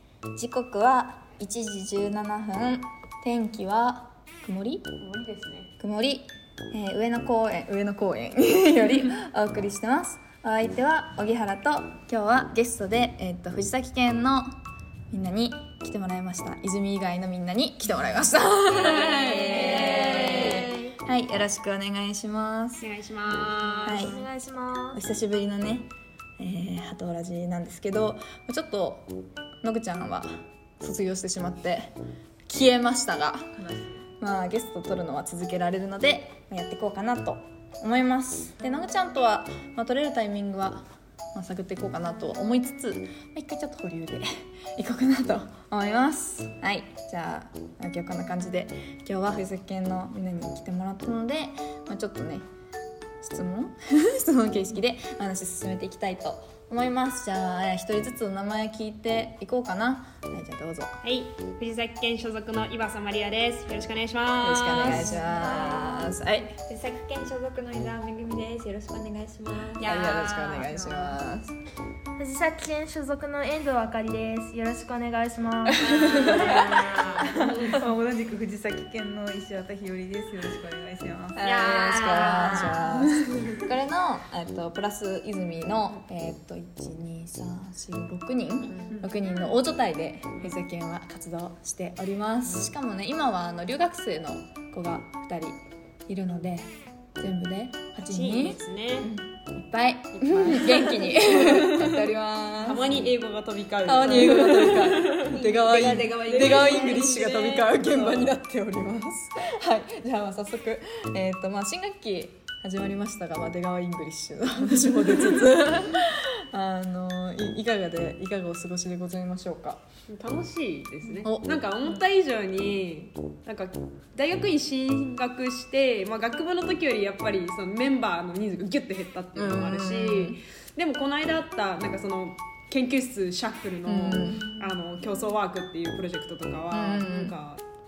時刻は1時17分天気は曇り無理ですね。曇り、えー上野公園上野公園 よりお送りしてますお相手は荻原と今日はゲストで、えー、と藤崎県のみんなに来てもらいました泉以外のみんなに来てもらいましたはいよろしくお願いしますお願いします。はいお願いしまお久しぶりのね、えー、ハトオラジなんですけどちょっとのぐちゃんは卒業してしまって消えましたが、まあ、ゲスト取るのは続けられるので、まあ、やっていこうかなと思いますでのぐちゃんとは、まあ、取れるタイミングは、まあ、探っていこうかなと思いつつ、まあ、一回ちょっと保留で いこうかなと思いますはいじゃあ今日こんな感じで今日は藤崎県のみんなに来てもらったので、まあ、ちょっとね質問 質問形式でお話し進めていきたいと思いますじゃあ一人ずつお名前聞いていこうかなはいじゃあどうぞよはい、藤崎県所属の岩佐マリアです。よろしくお願いします。ろしくお願いしますはいよす。崎県所属の伊沢めぐみです。よろしくお願いします。やーろしくお願いします藤崎県所属の遠藤あかりです。よろしくお願いします。 同じく藤崎県の石渡日和です。よろしくお願いします。はいよろしくお願いしますこれの、えっと、プラス泉の、えっと、12346人6人の大所帯で平成県は活動しておりますしかもね今はあの留学生の子が2人いるので全部で8人 いいですね。いっぱい元気にやっておりたます。まに英語が飛び交う。たまに英語が飛び交う。出川イン出川イン出川イングリッシュが飛び交う現場になっております。はい、じゃあまあ早速えっ、とまあ新学期始まりましたが、まあ出川イングリッシュの話も出つつ、 あのいいかがでいかがお過ごしでございましょうか。楽しいですねおなんか思った以上になんか大学院進学して、まあ、学部の時よりやっぱりそのメンバーの人数がギュッと減ったっていうのもあるしうんでもこの間あったなんかその研究室シャッフルの,、うんあの競争ワークっていうプロジェクトとかは、うんなんか。